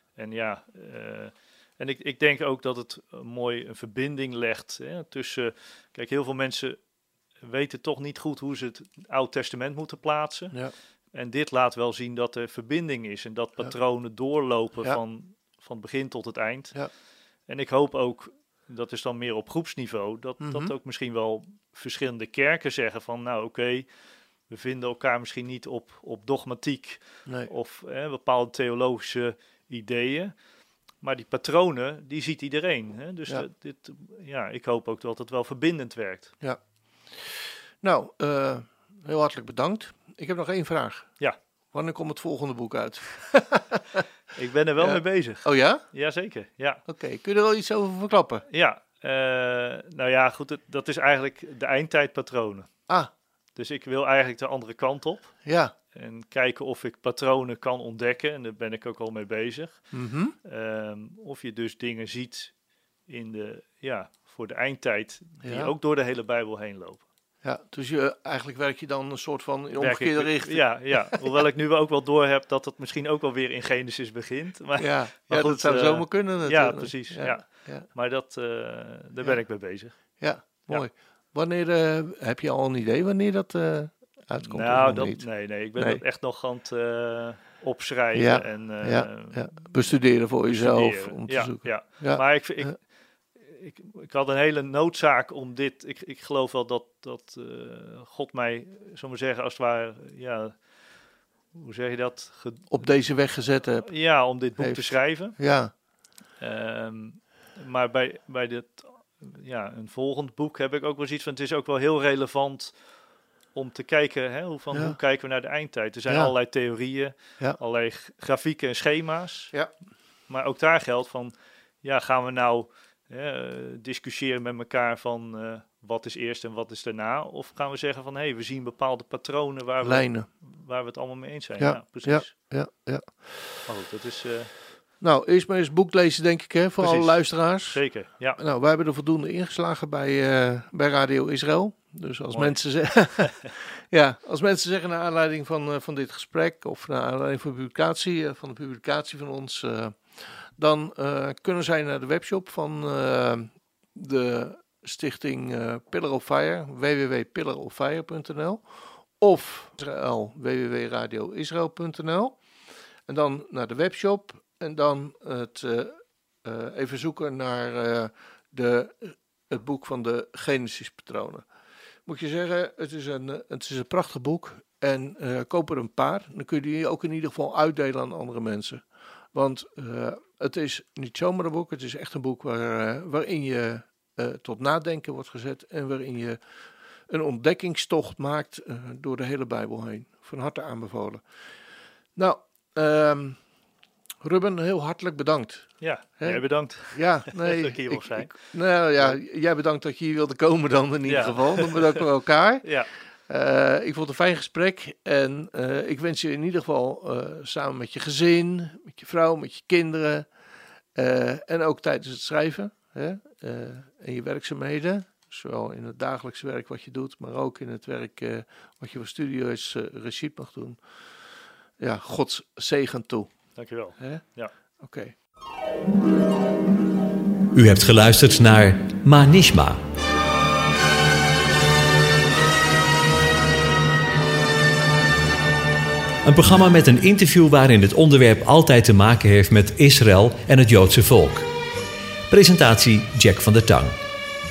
En ja, eh, en ik, ik denk ook dat het een mooi een verbinding legt hè, tussen. Kijk, heel veel mensen weten toch niet goed hoe ze het Oud Testament moeten plaatsen. Ja. En dit laat wel zien dat er verbinding is en dat patronen doorlopen Ja. van, van het begin tot het eind. Ja. En ik hoop ook, dat is dan meer op groepsniveau, dat, Mhm. dat ook misschien wel verschillende kerken zeggen van nou oké, we vinden elkaar misschien niet op, op dogmatiek Nee. of hè, bepaalde theologische ideeën. Maar die patronen, die ziet iedereen. Hè? Dus Ja. dat- dit, ja, ik hoop ook dat het wel verbindend werkt. Nou, eh, heel hartelijk bedankt. Ik heb nog één vraag. Ja. Wanneer komt het volgende boek uit? Ik ben er wel Ja. mee bezig. Oh ja? Jazeker, ja. Oké, kun je er al iets over verklappen? Ja, eh, nou ja, goed, het- dat is eigenlijk de eindtijdpatronen. Ah, Dus ik wil eigenlijk de andere kant op. ja. En kijken of ik patronen kan ontdekken. En daar ben ik ook al mee bezig. Mhm. Ehm, of je dus dingen ziet in de, ja, voor de eindtijd. Die Ja. ook door de hele Bijbel heen lopen. Ja, dus je, eigenlijk werk je dan een soort van in de Werk ik- omgekeerde richting. Ja, ja, hoewel ik nu ook wel doorheb dat het misschien ook wel weer in Genesis begint. Maar, ja, ja, ja, goed, dat zou eh, zomaar kunnen natuurlijk. precies. Ja, ja. Maar dat, eh, daar ben Ja. ik mee bezig. Ja, mooi. Wanneer, eh, heb je al een idee wanneer dat eh, uitkomt? of nou, nog dat, niet? nee, nee, ik ben Nee. dat echt nog aan het eh, opschrijven Ja, en ja, eh, ja. Bestuderen voor jezelf, studeren. om te ja, zoeken. Ja. Ja. Maar ik, ik, Ja. ik, ik had een hele noodzaak om dit. Ik, ik geloof wel dat, dat eh, God mij, zo maar zeggen, als het ware, ja, hoe zeg je dat? Ge- Op deze weg gezet heb. ja, om dit boek te Heeft- schrijven. Ja, Ehm, maar bij, bij dit, ja, een volgend boek heb ik ook wel zoiets van... het is ook wel heel relevant om te kijken... Hè, hoe, van, Ja. hoe kijken we naar de eindtijd? Er zijn Ja. allerlei theorieën, Ja. allerlei g- grafieken en schema's. Ja. Maar ook daar geldt van... ja, gaan we nou hè, eh, discussiëren met elkaar van... eh, wat is eerst en wat is daarna? Of gaan we zeggen van... hé, hey, we zien bepaalde patronen waar we, lijnen. waar we het allemaal mee eens zijn. Ja, Ja, precies. Ja, ja. Maar goed, dat is eh, Nou, eerst maar eens boek lezen, denk ik, hè, voor Precies. alle luisteraars. zeker, ja. Nou, wij hebben er voldoende ingeslagen bij, eh, bij Radio Israël. Dus als Mooi. mensen, ze- ja, als mensen zeggen naar aanleiding van, eh, van dit gesprek of naar aanleiding van, de publicatie, eh, van de publicatie van ons, eh, dan eh, kunnen zij naar de webshop van eh, de stichting eh, Pillar of Fire, www.pillaroffire.nl of Israël, www.radioisrael.nl en dan naar de webshop en dan het, eh, eh, even zoeken naar eh, de, het boek van de Genesis-patronen. Moet je zeggen, het is een, eh, het is een prachtig boek. En eh, koop er een paar. Dan kun je die ook in ieder geval uitdelen aan andere mensen. Want eh, het is niet zomaar een boek. Het is echt een boek waar, eh, waarin je eh, tot nadenken wordt gezet. En waarin je een ontdekkingstocht maakt eh, door de hele Bijbel heen. Van harte aanbevolen. Nou, ehm, Ruben, heel hartelijk bedankt. Ja, Hè? jij bedankt. Ja, nee. Dat ik hier mocht zijn. nou ja, jij bedankt dat je hier wilde komen dan in ieder Ja. geval. Dan bedanken we elkaar. Ja, Eh, ik vond het een fijn gesprek en eh, ik wens je in ieder geval eh, samen met je gezin, met je vrouw, met je kinderen eh, en ook tijdens het schrijven hè, eh, en je werkzaamheden, zowel in het dagelijkse werk wat je doet, maar ook in het werk eh, wat je voor studieus eh regie mag doen. Ja, Gods zegen toe. dankjewel. Hè? Ja. Oké. U hebt geluisterd naar Manishma. Een programma met een interview waarin het onderwerp altijd te maken heeft met Israël en het Joodse volk. Presentatie Jack van der Tang.